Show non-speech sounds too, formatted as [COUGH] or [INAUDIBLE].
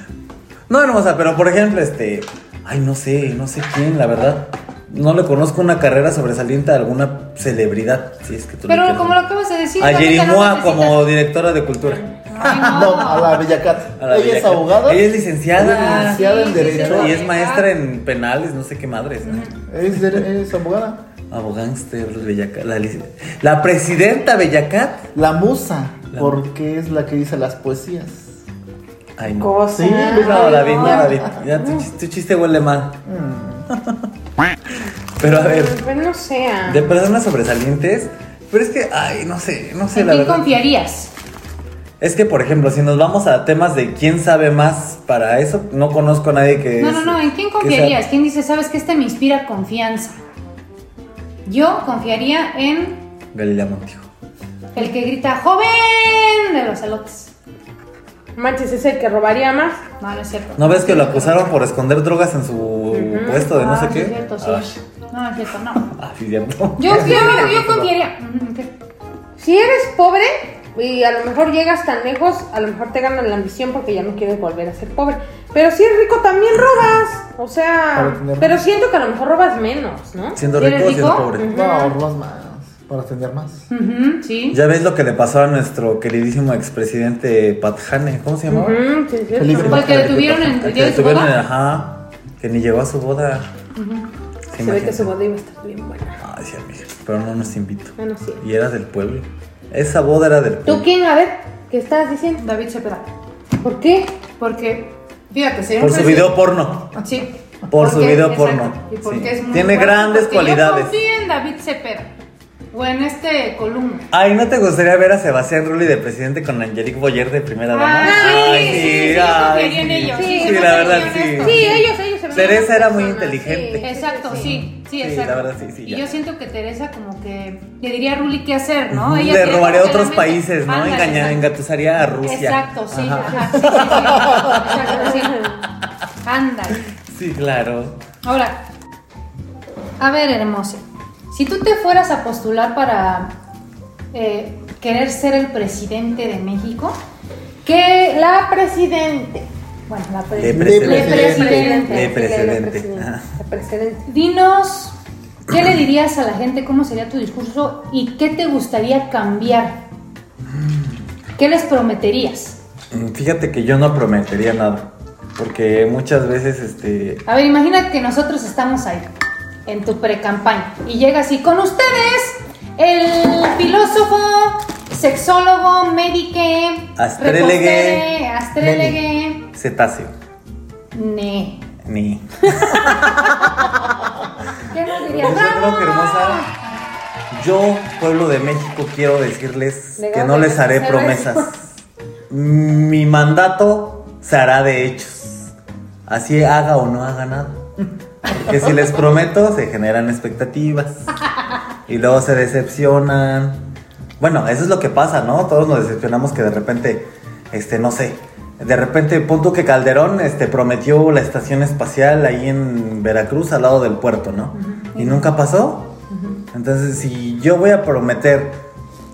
No, hermosa, pero por ejemplo, este. Ay, no sé, no sé quién, la verdad. No le conozco una carrera sobresaliente a alguna celebridad, si es que tú le Pero quieres como lo llamar. acabas de decir, A ahorita Yeri no Moa necesitas- como directora de cultura. Ay, [LAUGHS] no. No, a la Bellacat. A la Ella es Bellacat. abogada. Ah, Ella es licenciada. Ella es licenciada Sí, en sí, Derecho. sí, Y sí. es maestra en penales, no sé qué madres. ¿no? Es, de- es abogada. Abogánster, Bellacat. La, lic- la presidenta Bellacat. La musa, La- porque es la que dice las poesías. Ay, no. Cosa. Sí, No, David, no, David. Ya tu, chis- tu chiste huele mal. Mm. Pero a ver, Pues no sea. de personas sobresalientes. Pero es que, ay, no sé, no sé, ¿En la quién verdad. confiarías? Es que, por ejemplo, si nos vamos a temas de quién sabe más para eso, no conozco a nadie que. No, es- no, no, ¿en quién que sea- confiarías? ¿Quién dice, sabes que este me inspira confianza? Yo confiaría en Galilea Montijo. el que grita joven de los elotes. Manches, es el que robaría más. No, no es cierto. ¿No ves que lo acusaron por esconder drogas en su puesto de no Ah, sé sí qué? Es cierto, sí. Ay, No, es cierto, no. ah, sí, cierto. Yo, yo, yo, confiaría. Ujú, ¿qué? Si eres pobre y a lo mejor llegas tan lejos, a lo mejor te ganan la ambición porque ya no quieres volver a ser pobre. Pero si eres rico también robas. O sea, Para tener pero más. siento que a lo mejor robas menos, [LAUGHS] ¿no? Siendo ¿Eres rico, o siendo rico? pobre. No, robas más. Para atender más. Ujú, sí. Ya ves lo que le pasó a nuestro queridísimo expresidente Patjane. ¿Cómo se llamaba? Mm, sí, sí. Felipe. Fue el que detuvieron en Al el que día de su detuvieron en- boda. ajá, que ni llegó a su boda. ¿Se Se ve que imagina? su boda iba a estar bien buena. Ay, sí, amiga, pero no nos invitó. Bueno, sí. Y era del pueblo. Esa boda era del ¿Tú pueblo. quién? A ver, ¿qué estás diciendo? David Cepeda. ¿Por qué? Porque, fíjate, sería Por un su presidente- video porno. Sí. Por su Porque- video exacto, porno. y porque Sí. es muy Tiene guapo, grandes porque cualidades. Yo confío en David Cepeda. O en este columna. Ay, ¿no te gustaría ver a Sebastián Rulli de presidente con Angelique Boyer de primera dama? Ah, sí, Ay, sí, sí, yo ay, confiaría en ellos. Sí, Sí, sí, no la serían verdad, sí. honestos. Sí, ellos, ¿eh? ellos se ven Teresa buenas era muy personas, inteligente. sí. Exacto, sí, sí, Sí, exacto. la verdad, sí, sí, Y ya. yo siento que Teresa como que le diría a Ruli qué hacer, ¿no? Ujú, Ella Le tiene como robaría a que la otros mente- países, ¿no? Ándale, Engañar, exacto. engatusaría a Rusia. Exacto, sí, Ajá. ajá, sí, sí, sí, exacto, sí. Ándale. Sí, claro. Ahora, a ver, hermoso, si tú te fueras a postular para eh, querer ser el presidente de México, ¿qué la presidente? Bueno, la De presidente. presidente. presidente. De De presidente. presidente. Ah. Ajá. De presidente. Dinos, ¿qué le dirías a la gente? ¿Cómo sería tu discurso? ¿Y qué te gustaría cambiar? ¿Qué les prometerías? Mm, Fíjate que yo no prometería nada. Porque muchas veces, este. A ver, imagínate que nosotros estamos ahí, en tu pre-campaña, y llega así con ustedes el filósofo, sexólogo, médique, Astrelegue. repostero, astrelegue, Cetáceo. ne. Ni. ¿Qué nos Yo dirías? creo que hermosa. Yo, pueblo de México, quiero decirles Le que das no de les haré besos, besos. promesas. Mm, Mi mandato se hará de hechos. Así haga o no haga nada. Porque si les prometo, se generan expectativas. Y luego se decepcionan. Bueno, eso es lo que pasa, ¿no? Todos nos decepcionamos que de repente, este, no sé. De repente, punto que Calderón este, prometió la estación espacial ahí en Veracruz, al lado del puerto, ¿no? Y nunca pasó. Entonces, si yo voy a prometer